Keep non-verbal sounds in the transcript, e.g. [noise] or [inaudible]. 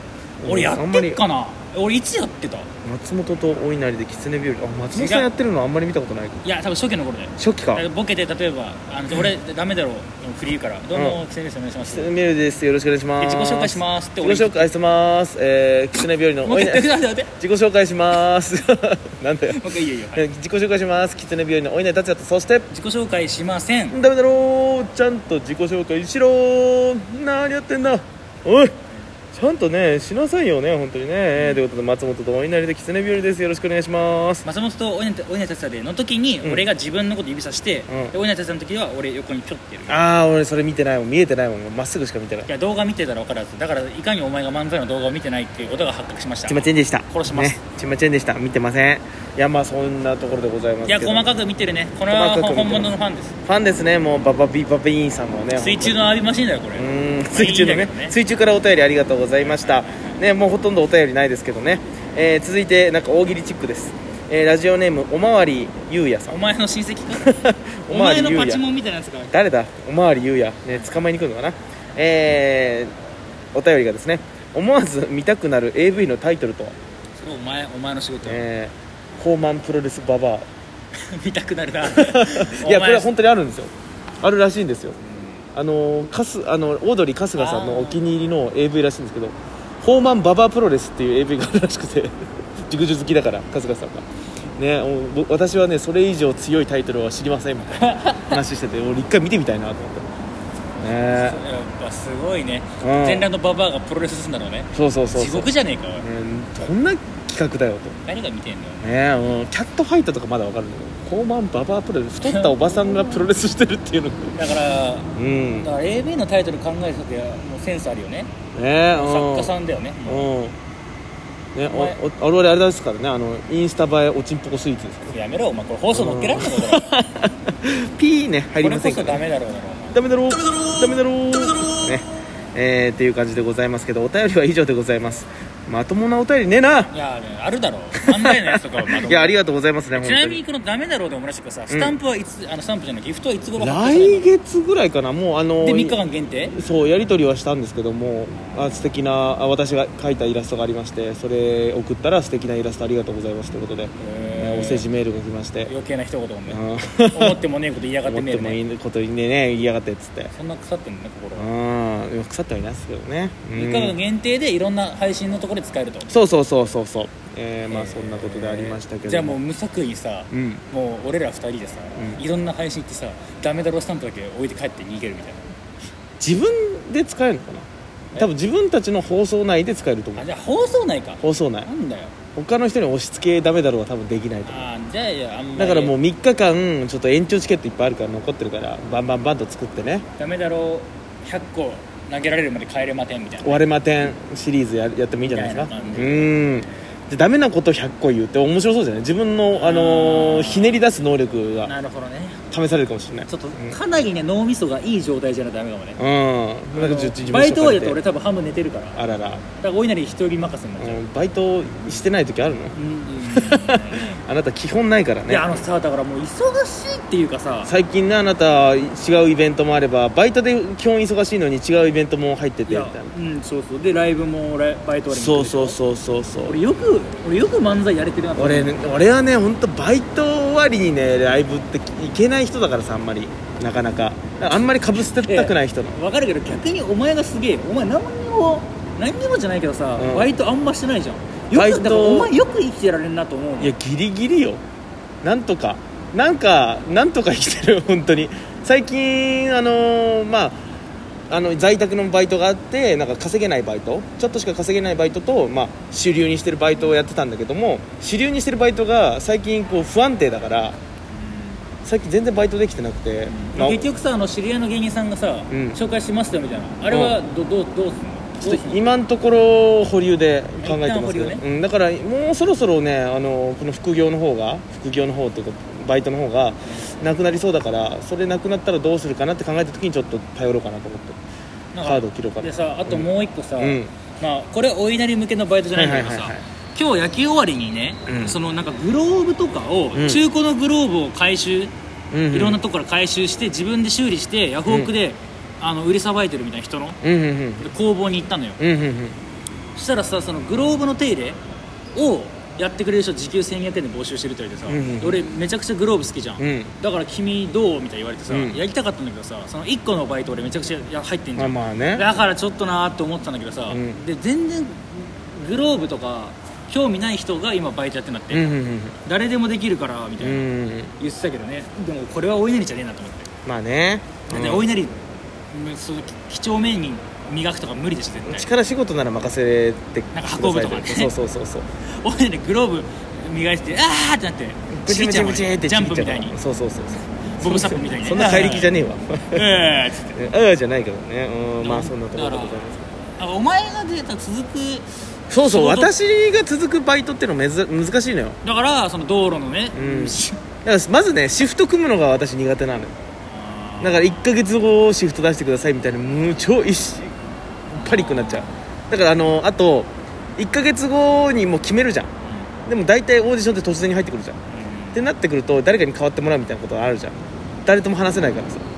俺やあんっまてりっかな俺いつやってたい松本とお稲荷で狐日和あ松本さ違んうやってるのあんまり見たことないや多分初期の頃だよ初期かボケて例えば「あの俺ダメだろうフリーからどうもキセですお願いします」狐日和ですよろしくお願いしまです自己紹介しますって俺自己紹介しますえー狐日和のもおう一稲回荷待 [laughs] って待って自己紹介します [laughs] なんだよもう一回いいよいいよ、はいえー自己紹介します狐日和のお稲荷達也とそして自己紹介しませんダメだろうちゃんと自己紹介しろ何やってんだおいちゃんとねしなさいよね本当にね、ということで松本とお稲荷で狐日和ですよろしくお願いします松本とおいなおいなたさでの時にうん俺が自分のこと指さして、うんでおいなたさんの時は俺横にピョッてやるああ俺それ見てないもん見えてないもんまっすぐしか見てないいや動画見てたら分からずだからいかにお前が漫才の動画を見てないっていうことが発覚しましたちまちんでした殺しますね、ちまちんでした見てませんいやまあそんなところでございますいけやど細かく見てるねこれは細かく見てます本物のファンですファンですねもうババビバビーンさんもね水中のアビマシンだよこれ、うーん水中のいいねんだけどね水中からお便りありがとうございましたねもうほとんどお便りないですけどね、えー続いてなんか大喜利チックです、えーラジオネームおまわりゆうやさんお前の親戚 [laughs] かお前のパチモンみたいなやつか誰だおまわりゆうや、ね、捕まえに来るのかなえー、お便りがですね思わず見たくなる AV のタイトルとは、それお前お前の仕事、えー、ホーマンプロレスババア見たくなるな [laughs] いやお前これは本当にあるんですよあるらしいんですよあのカスあのオードリー春日さんのお気に入りの AV らしいんですけど「ホーマンババアプロレス」っていう AV があるらしくて [laughs] 熟女好きだから春日さんが。ね、おぼ私はねそれ以上強いタイトルは知りませんみたいな話してて [laughs] 俺一回見てみたいなと思ってねやっぱすごいねうん全裸のババアがプロレスするんだろうねそうそうそう地そう、獄じゃねえかおいうん、どんな企画だよと誰が見てんのよねうん、キャットファイトとかまだわかるんだけどホーマンババアプロレス太ったおばさんがプロレスしてるっていうのがだからうんだねから AV のタイトル考える人ってもうセンスあるよねうん作家さんだよねうもんね、お前おお我々あれですからねあのインスタ映えおちんぽこスイーツですかうやめろお前これ放送乗っけられんのかこれら [laughs] ピーね入こりれまこせんそかダらメだろうなダメだろうダメだろうねえー、っていう感じでございますけどお便りは以上でございますまともなお便りねえないやあるだろう漫才のやつとかはまだいやありがとうございますね本ち当なみにこのダメだろうでもらしくさスタンプはいつあのスタンプじゃないギフトはいつ頃発表される来月ぐらいかなもうあのので3日間限定そうやり取りはしたんですけどもあ素敵なあ私が描いたイラストがありましてそれ送ったら素敵なイラストありがとうございますということで、へーお世辞メールが来まして、余計な一言おう前ん思ってもねえこと言いやがって思っねてえもねいいことにね言いやがってっつってそんな腐ってんのね心うはんでも腐ってはいないですけどね、うん3日間限定でいろんな配信のところで使えるとそうそうそうそうそうえー、まあそんなことでありましたけど、じゃあもう無作為にさうんもう俺ら2人でさうんいろんな配信行ってさダメだろスタンプだけ置いて帰って逃げるみたい自分で使えるのかな多分自分たちの放送内で使えると思なあうじゃあ放送内か放送内なんだよ他の人に押し付けダメだろうは多分できないと思ああじゃあいやあんうまだりからもう3日間ちょっと延長チケットいっぱいあるから残ってるからバンバンバンと作ってねダメだろ100個投げられるまで帰れませんみたい「な割れまてん」シリーズややってもいいんじゃないですみかたいな感うじんでダメなこと100個言うって面白そうじゃない自分の、あのーひねり出す能力がなるほどね試されるかもしれないちょっとうんかなりね脳みそがいい状態じゃないとダメかもねうんなんかちょっと自分バイト終わりだでと俺多分半分寝てるからだかあらら、らお稲荷一人任せになっう、ちゃうんバイトしてない時あるのうんうん [laughs] あなた基本ないからいねやあのさだからもう忙しいっていうかさ最近ねあなた違うイベントもあればバイトで基本忙しいのに違うイベントも入っていてみやたいなうんそうそうでライブもライバイト終わりに来るでしそょうそうそうそうそう俺よく俺よく漫才やれてるなと思って俺ね俺はね本当バイト終わりにねライブって行けない人だからさあんまりなかなかあんまりかぶせてたくない人なの分かるけど逆にお前がすげえお前何にも何にもじゃないけどさ、うんバイトあんましてないじゃんバイよトくだからお前よく生きてられるなと思うのいやギリギリよなんとかなんかなんとか生きてる本当に最近あのーまああの在宅のバイトがあってなんか稼げないバイトちょっとしか稼げないバイトと、まあ、主流にしてるバイトをやってたんだけども主流にしてるバイトが最近こう不安定だから最近全然バイトできてなくて、まあ結局さあの知り合いの芸人さんがさ、ん紹介しますよみたいなあれはど,、うどうどうすんのちどょうっすんとの今のところ保留で考えてますけど、一旦保留うん、だからもうそろそろねあのこの副業の方が副業の方というかバイトの方がなくなりそうだからそれなくなったらどうするかなって考えた時にちょっと頼ろうかなと思ってなんカード切ろうかなでさあともう一個さ、うんまあ、これはお稲荷向けのバイトじゃないんだけどさ、はいはいはいはい今日野球終わりにね、うんそのなんかグローブとかを、うん中古のグローブを回収うんうんいろんなとこから回収して自分で修理してヤフオクで、あの売りさばいてるみたいな人のうんうんうんで工房に行ったのようんうんうんそしたらさそのグローブの手入れをやってくれる人時給1200円で募集してると言ってさ、うんうんで俺めちゃくちゃグローブ好きじゃん、うんだから君どうみたいな言われてさ、うんやりたかったんだけどさその1個のバイト俺めちゃくちゃや入ってんじまゃあん、まあねだからちょっとなーって思ってたんだけどさ、うんで全然グローブとか興味ない人が今バイトやってんだって、うんうんうん誰でもできるからみたういんうんなうん言ってたけどねでもこれはお稲荷じゃねえなと思ってまあねだってうんお稲荷、その几帳面人磨くとか無理でしょ絶対力仕事なら任せてくだなんかさい運ぶとかねそうそうそう [laughs] そう俺ねグローブ磨いててあーってなってブチブチブチちぎっちゃうもんねってジャンプちぎみっちたゃういにそうそうそうそうボブサップみたいにねそんな怪力じゃねえわええっつってああじゃないけどねうんまあだそんなところでございますあお前が出た続くそうそう仕事私が続くバイトってのめず難しいのよだからその道路のね、うんだからまずねシフト組むのが私苦手なのよだからら1ヶ月後シフト出してくださいみたいな無超一しパニックになっちゃうだからあのあと1ヶ月後にもう決めるじゃんでも大体オーディションって突然に入ってくるじゃんってなってくると誰かに代わってもらうみたいなことあるじゃん誰とも話せないからさ